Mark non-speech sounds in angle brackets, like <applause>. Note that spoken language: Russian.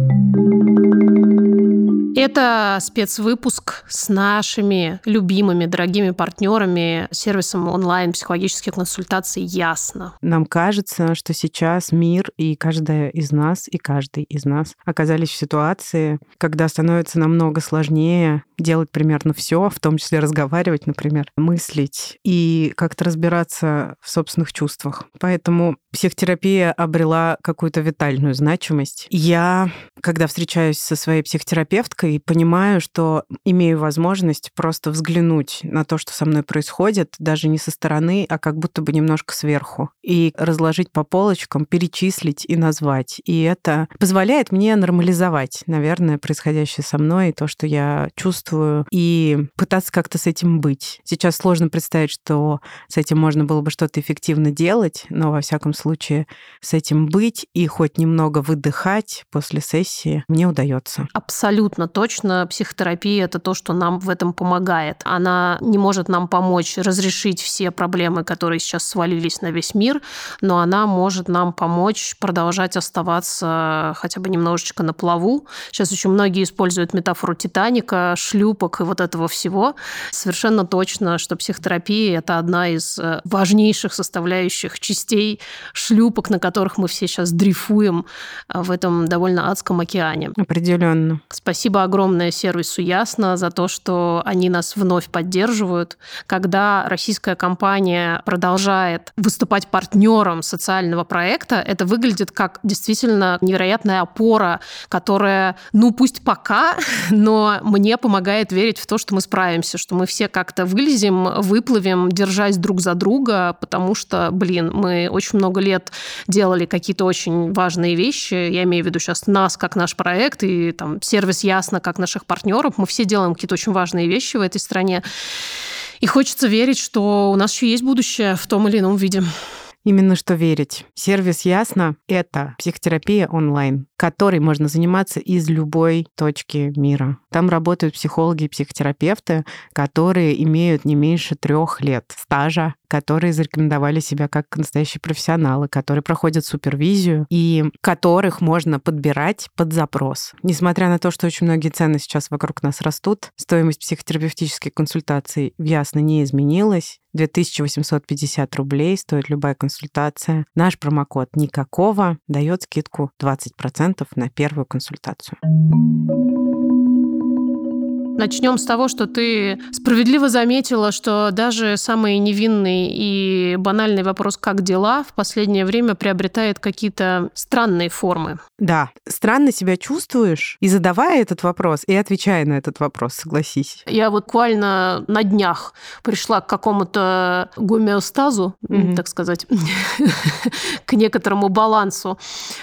Это спецвыпуск с нашими любимыми, дорогими партнерами, сервисом онлайн-психологических консультаций «Ясно». Нам кажется, что сейчас мир и каждая из нас, и каждый из нас оказались в ситуации, когда становится намного сложнее делать примерно все, в том числе разговаривать, например, мыслить и как-то разбираться в собственных чувствах. Поэтому психотерапия обрела какую-то витальную значимость. Я, когда встречаюсь со своей психотерапевткой, понимаю, что имею возможность просто взглянуть на то, что со мной происходит, даже не со стороны, а как будто бы немножко сверху, и разложить по полочкам, перечислить и назвать. И это позволяет мне нормализовать, наверное, происходящее со мной, и то, что я чувствую, и пытаться как-то с этим быть. Сейчас сложно представить, что с этим можно было бы что-то эффективно делать, но во всяком случае с этим быть и хоть немного выдыхать после сессии мне удается. Абсолютно точно. Психотерапия — это то, что нам в этом помогает. Она не может нам помочь разрешить все проблемы, которые сейчас свалились на весь мир, но она может нам помочь продолжать оставаться хотя бы немножечко на плаву. Сейчас очень многие используют метафору Титаника, шлюпок и вот этого всего. Совершенно точно, что психотерапия — это одна из э, важнейших составляющих частей шлюпок, на которых мы все сейчас дрейфуем а, в этом довольно адском океане. Определенно. Спасибо огромное сервису Ясно за то, что они нас вновь поддерживают. Когда российская компания продолжает выступать партнером социального проекта, это выглядит как действительно невероятная опора, которая, ну пусть пока, <laughs> но мне помогает верить в то, что мы справимся, что мы все как-то вылезем, выплывем, держась друг за друга, потому что, блин, мы очень много лет делали какие-то очень важные вещи. Я имею в виду сейчас нас, как наш проект, и там сервис Ясно, как наших партнеров. Мы все делаем какие-то очень важные вещи в этой стране. И хочется верить, что у нас еще есть будущее в том или ином виде. Именно что верить. Сервис Ясно — это психотерапия онлайн, которой можно заниматься из любой точки мира. Там работают психологи и психотерапевты, которые имеют не меньше трех лет стажа, которые зарекомендовали себя как настоящие профессионалы, которые проходят супервизию и которых можно подбирать под запрос. Несмотря на то, что очень многие цены сейчас вокруг нас растут, стоимость психотерапевтических консультаций Ясно не изменилась. 2850 рублей стоит любая консультация. Наш промокод «Никакого» дает скидку 20% на первую консультацию. Начнем с того, что ты справедливо заметила, что даже самый невинный и банальный вопрос «как дела?» в последнее время приобретает какие-то странные формы. Да, странно себя чувствуешь и задавая этот вопрос, и отвечая на этот вопрос, согласись. Я вот буквально на днях пришла к какому-то гомеостазу, mm-hmm. так сказать, <laughs> к некоторому балансу.